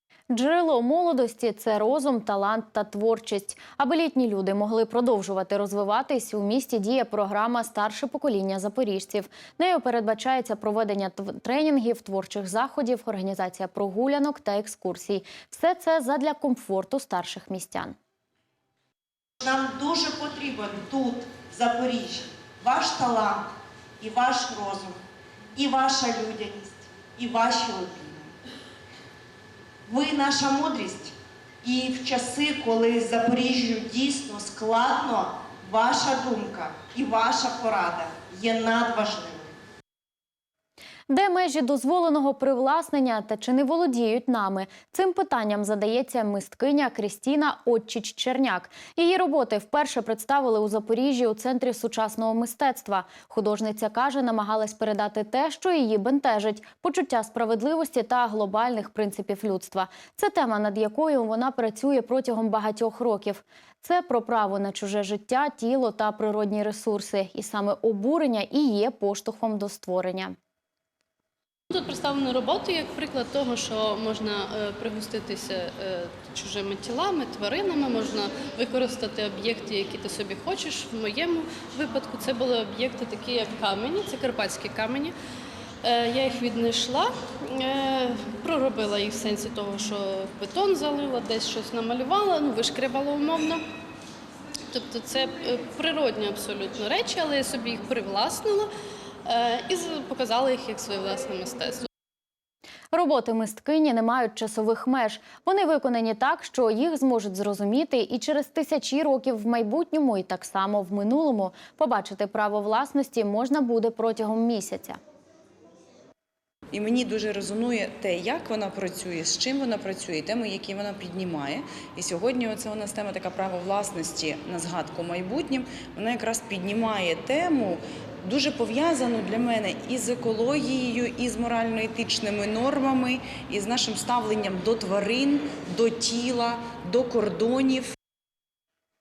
Джерело молодості це розум, талант та творчість. Аби літні люди могли продовжувати розвиватись, у місті діє програма Старше покоління запоріжців. Нею передбачається проведення тренінгів, творчих заходів, організація прогулянок та екскурсій. Все це задля комфорту старших містян. Нам дуже потрібен тут, в Запоріжжі, ваш талант і ваш розум, і ваша людяність, і ваші обійми. Ви наша мудрість, І в часи, коли Запоріжжю дійсно складно, ваша думка і ваша порада є надважливою. Де межі дозволеного привласнення та чи не володіють нами? Цим питанням задається мисткиня Крістіна Отчіч Черняк. Її роботи вперше представили у Запоріжжі у центрі сучасного мистецтва. Художниця каже, намагалась передати те, що її бентежить почуття справедливості та глобальних принципів людства. Це тема, над якою вона працює протягом багатьох років. Це про право на чуже життя, тіло та природні ресурси. І саме обурення і є поштовхом до створення. Тут представлені роботи як приклад того, що можна е, пригоститися е, чужими тілами, тваринами, можна використати об'єкти, які ти собі хочеш. В моєму випадку це були об'єкти, такі як камені, це карпатські камені. Е, Я їх віднайшла, проробила їх в сенсі того, що бетон залила, десь щось намалювала, ну вишкребала умовно. Тобто це природні абсолютно речі, але я собі їх привласнила і з- показала їх як своє власне мистецтво. Роботи мисткині не мають часових меж. Вони виконані так, що їх зможуть зрозуміти і через тисячі років в майбутньому, і так само в минулому. Побачити право власності можна буде протягом місяця. І мені дуже резонує те, як вона працює, з чим вона працює, теми, які вона піднімає. І сьогодні оце у нас тема така право власності на згадку майбутнім. Вона якраз піднімає тему. Дуже пов'язану для мене і з екологією, і з морально-етичними нормами, і з нашим ставленням до тварин, до тіла, до кордонів.